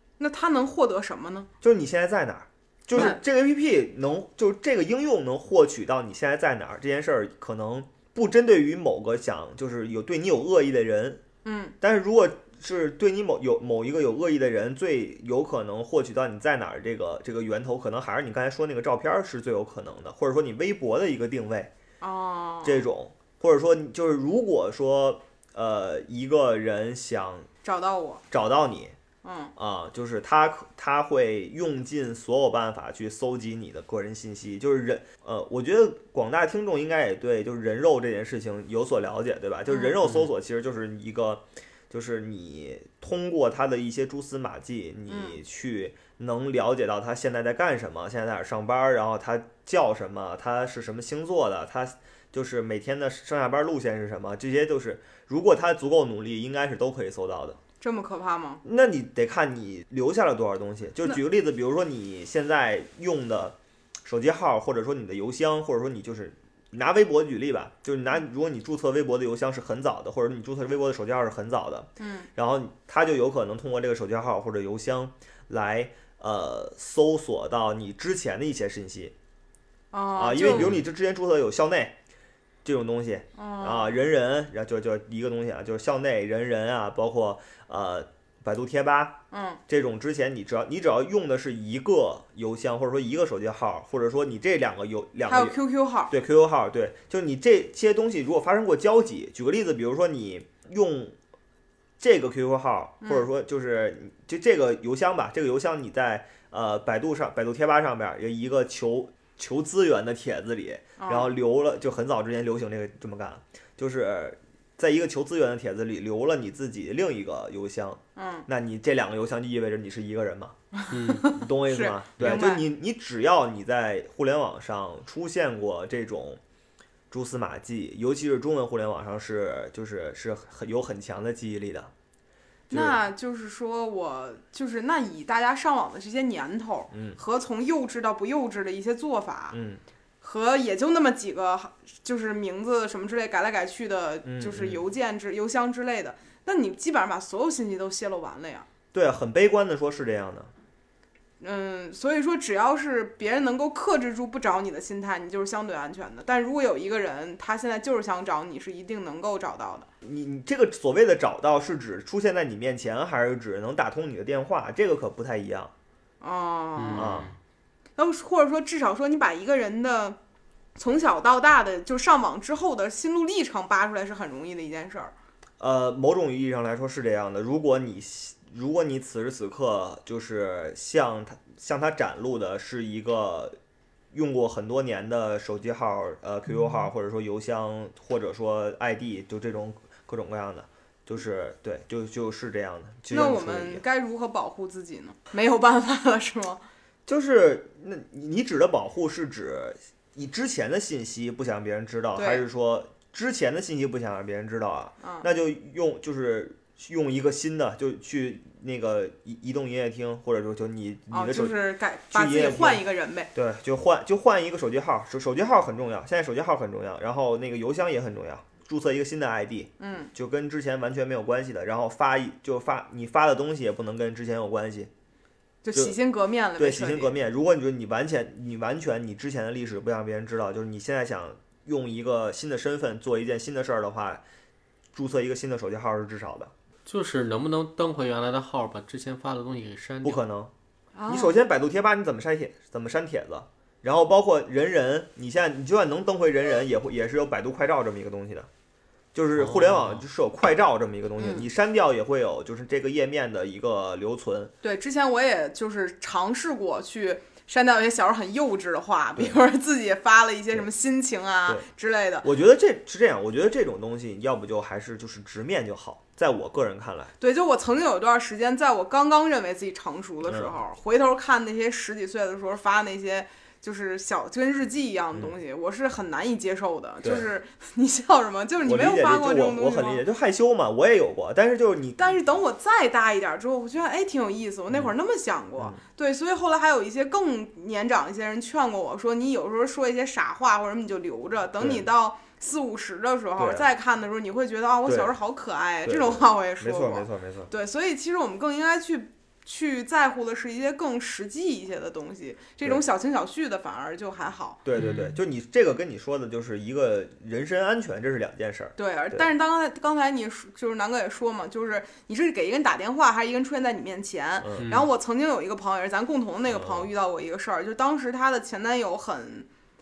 那他能获得什么呢？就是你现在在哪儿。就是那这个 A P P 能，就是这个应用能获取到你现在在哪儿这件事儿，可能不针对于某个想就是有对你有恶意的人，嗯，但是如果是对你某有某一个有恶意的人，最有可能获取到你在哪儿这个这个源头，可能还是你刚才说那个照片儿是最有可能的，或者说你微博的一个定位哦，这种，或者说你就是如果说呃一个人想找到我，找到你嗯，啊，就是他可他会用尽所有办法去搜集你的个人信息，就是人呃，我觉得广大听众应该也对就是人肉这件事情有所了解，对吧？就是人肉搜索其实就是一个，就是你通过他的一些蛛丝马迹，你去能了解到他现在在干什么，现在在哪儿上班，然后他叫什么，他是什么星座的，他。就是每天的上下班路线是什么？这些都是，如果他足够努力，应该是都可以搜到的。这么可怕吗？那你得看你留下了多少东西。就那举个例子，比如说你现在用的手机号，或者说你的邮箱，或者说你就是拿微博举例吧，就是拿如果你注册微博的邮箱是很早的，或者你注册微博的手机号是很早的，嗯，然后他就有可能通过这个手机号或者邮箱来。呃，搜索到你之前的一些信息哦，啊，因就为比如你之之前注册有校内这种东西，哦，啊，人人，然后就就一个东西啊，就是校内人人啊，包括呃百度贴吧嗯，这种，之前你只要你只要用的是一个邮箱，或者说一个手机号，或者说你这两个邮两还有个 QQ 号，对 QQ 号，对，就是你这些东西如果发生过交集，举个例子，比如说你用这个 QQ 号，或者说就是就这个邮箱吧，这个邮箱你在呃百度上、百度贴吧上边有一个求求资源的帖子里，哦然后留了，就很早之前流行这个这么干，就是在一个求资源的帖子里留了你自己另一个邮箱，嗯，那你这两个邮箱就意味着你是一个人 嘛，嗯，你懂我意思吗？是对，明就白你你只要你在互联网上出现过这种蛛丝马迹，尤其是中文互联网上是就是是很有很强的记忆力的，就是那就是说我就是那以大家上网的这些年头，嗯和从幼稚到不幼稚的一些做法，嗯和也就那么几个，就是名字什么之类改来改去的，嗯就是嗯邮件之、邮箱之类的，那你基本上把所有信息都泄露完了呀。对，很悲观的说是这样的，嗯，所以说只要是别人能够克制住不找你的心态，你就是相对安全的。但如果有一个人他现在就是想找你，是一定能够找到的。你你这个所谓的找到是指出现在你面前，还是指能打通你的电话？这个可不太一样。哦，啊那、或者说至少说你把一个人的从小到大的就上网之后的心路历程扒出来是很容易的一件事儿。呃，某种意义上来说是这样的。如果你如果你此时此刻就是向他向他展露的是一个用过很多年的手机号、呃 QQ 嗯号，或者说邮箱，或者说 ID，就这种各种各样的，就是对，就就是这样的。就那像你我说的一们样该如何保护自己呢？没有办法了，是吗？就是那你你指的保护是指你之前的信息不想让别人知道，对还是说之前的信息不想让别人知道啊？嗯那就用就是用一个新的，就去那个移移动营业厅，或者说就你你哦，的手、就是改把自也己不换一个人呗。对，就换就换一个手机号，手手机号很重要，现在手机号很重要，然后那个邮箱也很重要，注册一个新的 ID，嗯，就跟之前完全没有关系的，然后发一就发你发的东西也不能跟之前有关系，就就洗心革面了呗。对，彻洗底心革面。如果你说你完全你完全你之前的历史不想让别人知道，就是你现在想用一个新的身份做一件新的事儿的话，注册一个新的手机号是至少的，就是能不能登回原来的号，把之前发的东西给删不掉？可能。啊你首先百度贴吧你怎么删帖，怎么删帖子，然后包括人人，你现在你就算能登回人人，也会也是有百度快照这么一个东西的，就是互联网就是有快照这么一个东西，嗯你删掉也会有就是这个页面的一个留存。对，之前我也就是尝试过去删掉一些小时候很幼稚的话，对比如说自己发了一些什么心情啊对之类的。我觉得这是这样，我觉得这种东西要不就还是就是直面就好，在我个人看来，对，就我曾经有一段时间，在我刚刚认为自己成熟的时嗯候，回头看那些十几岁的时候发那些。就是小就跟日记一样的东西，我是很难以接受的。嗯对就是你笑什么？就是 你我没理有解发这，过这就我种我东西很理吗？解，就害羞嘛，我也有过，但是就是你但是等我再大一点之后，我觉得哎挺有意思。我那会儿嗯那么想过，对，所以后来还有一些更年长一些人劝过我说，你有时候说一些傻话或者什么，你就留着，等你对到四五十的时候对再看的时候，你会觉得啊，我对小时候好可爱。对这种话我也没说错没过。错没错，对，所以其实我们更应该去去在乎的是一些更实际一些的东西，这种对小情小趣的反而就还好。对对对，就你这个跟你说的就是一个人身安全，这是两件事儿。对，而对但是刚才刚才你说，就是南哥也说嘛，就是你是给一个人打电话，还是一个人出现在你面前？嗯然后我曾经有一个朋友，也是咱共同的那个朋友，哦遇到过一个事儿，就是当时她的前男友很